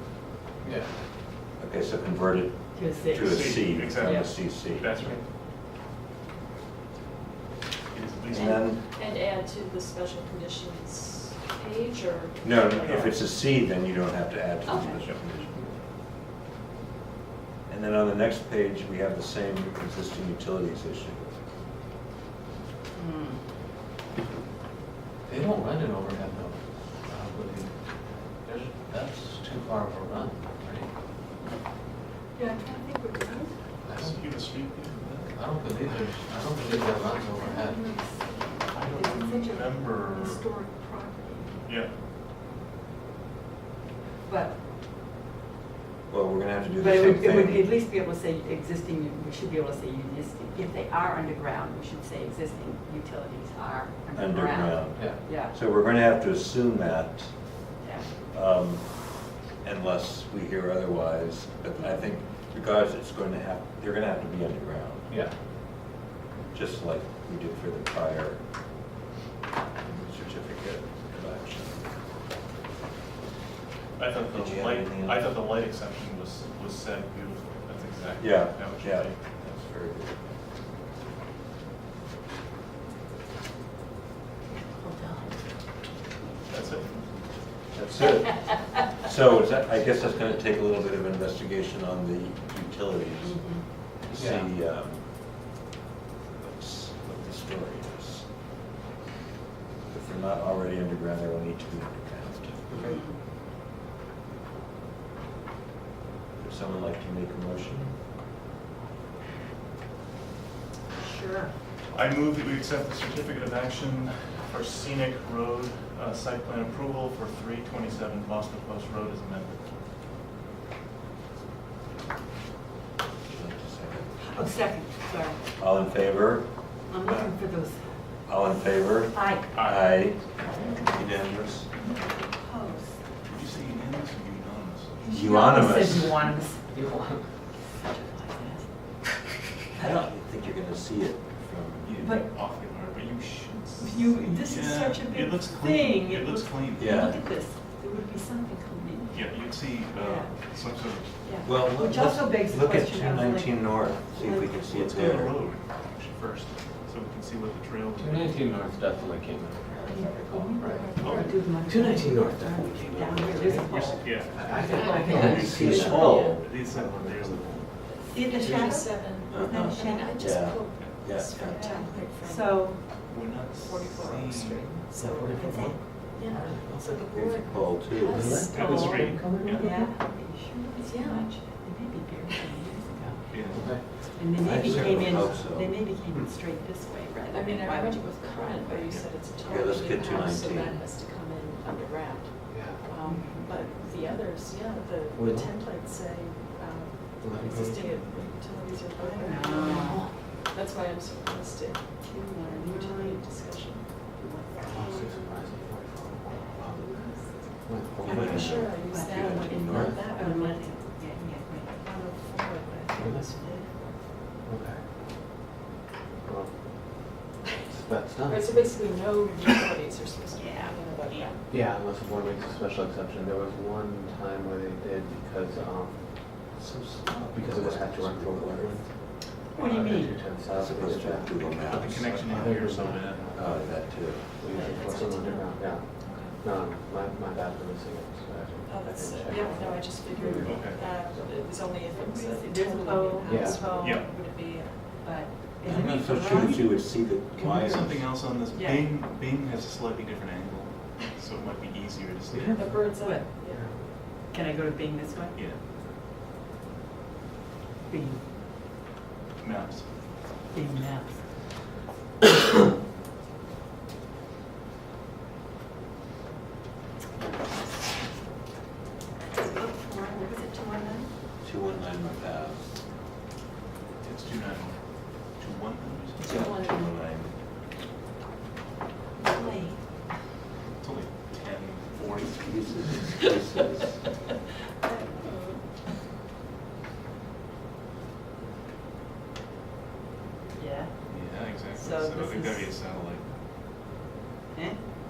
Yeah. Okay, so convert it to a to a six. C, Exactly. from a CC. That's right. It is at least, And then- And add to the special conditions page or? No, no, if it's a C, then you don't have to add to the Okay. special condition. And then on the next page, we have the same existing utilities issue. Hmm. They don't run an overhead though. uh, with the- there's- That's too far of a run, right? Yeah, I think we're done. I that's don't- you the street. I don't believe there's, I don't believe that runs overhead. I don't remember. Historic property. Yeah, But, Well, we're gonna have to do the but it same would, it would at thing. least be able to say existing, we should be able to say existing, if they are underground, we should say existing utilities are underground. Underground. Yeah. Yeah, So we're gonna have to assume that yeah. um, unless we hear otherwise. But I think regardless, it's going to have, they're gonna have to be underground, Yeah. just like we did for the prior certificate of action. I thought Did the you have uh, light, anything I else? thought the light exception was, was said beautifully. That's exactly. Yeah, that was yeah, right. that's very good. That's it. That's it. So is that- I guess that's gonna take a little bit of investigation on the utilities, Mhm. to see Yeah. um, what's, what the story is. If they're not already underground, they will need to be underground. Okay. Would someone like to make a motion? Sure. I move that we accept the certificate of action for scenic road uh, site plan approval for 327 Boston Post Road as amended. Would you like to second? Oh, second, sorry. All in favor? I'm looking for those. All in favor? I Aye. Unanimous? oppose. Did you say unanimous or unanimous? You Unanimous. said Euonymus. You want- I don't think you're gonna see it from you. But- Awfully hard, but you should. see You, it. this is Yeah, such a It big looks thing. clean. It looks clean. Yeah. Look at this, there would be something coming Yeah, you'd see uh, some sort of, in. Yeah. Well, look, Which also begs the look at question of like. 219 North, see if we can see it let's go to the there. road actually first, so we can see what the trail. 219 North definitely came in overhead, if I recall, right? Two 219 North definitely came Down in here, overhead. there's a We're s- hole. Yeah. I I think, I think I You can see see the that. hole. These, uh, there's the whole. See the shadow? Thirty-seven. Uh-huh. I mean, I just Yeah. pulled Yeah, this yeah. from template from So, We're not forty-four Oak Street. seeing. So Forty four it's a- Oak. Yeah, so the Here's a board pole too. has Really? That was all- straight. yeah. Yeah. Yeah. They maybe buried them years ago. Yeah. Okay. And they I maybe certainly came in, hope so. they maybe came in straight this way rather I mean, than, I why would you remember go with current, where you said it's a Yeah, let's totally new get house, so 219. that has to come in underground. Yeah. Um, Mm-hmm. But the others, yeah, the the Will. templates say um, existing utilities are No. Ah. fine. That's why I'm surprised at our utility discussion. Oh, six surprises, forty-four. Wow. Went I'm overhead. pretty sure I used that one, in not North. that one, but Yeah, yeah, one of four, but I think it was four. Okay. Well, That's All done. right, so basically no utilities are supposed to be in Yeah. the budget. Yeah, unless the board makes a special exception. There was one time where they did because, um, because it would have to run through a wetland. right. What do you mean? Uh, As opposed to Google The Maps. connection in here is so bad. Oh, that too. What's on underground, yeah. No, my, my bad for missing it. so I didn't- Oh, that's, I it. didn't check. yeah, no, I just figured Okay. that it was only if it was a There's a totally vote. new Yeah. house, vote, would Yeah. it be? but. is I'm it not so for sure us? that you would see the Can we do lines. something else on this? Yeah. Bing, Bing has a slightly different angle, so it might be easier to see. Yeah. A bird's eye, What? yeah. Can I go to Bing this way? Yeah, Bing, maps. Bing Maps. What was it, two one nine? 219 North Ave. It's two nine, two one nine or Two something? Yeah, one. 219. It's only ten forty. Excuses, excuses. Eh? Uh,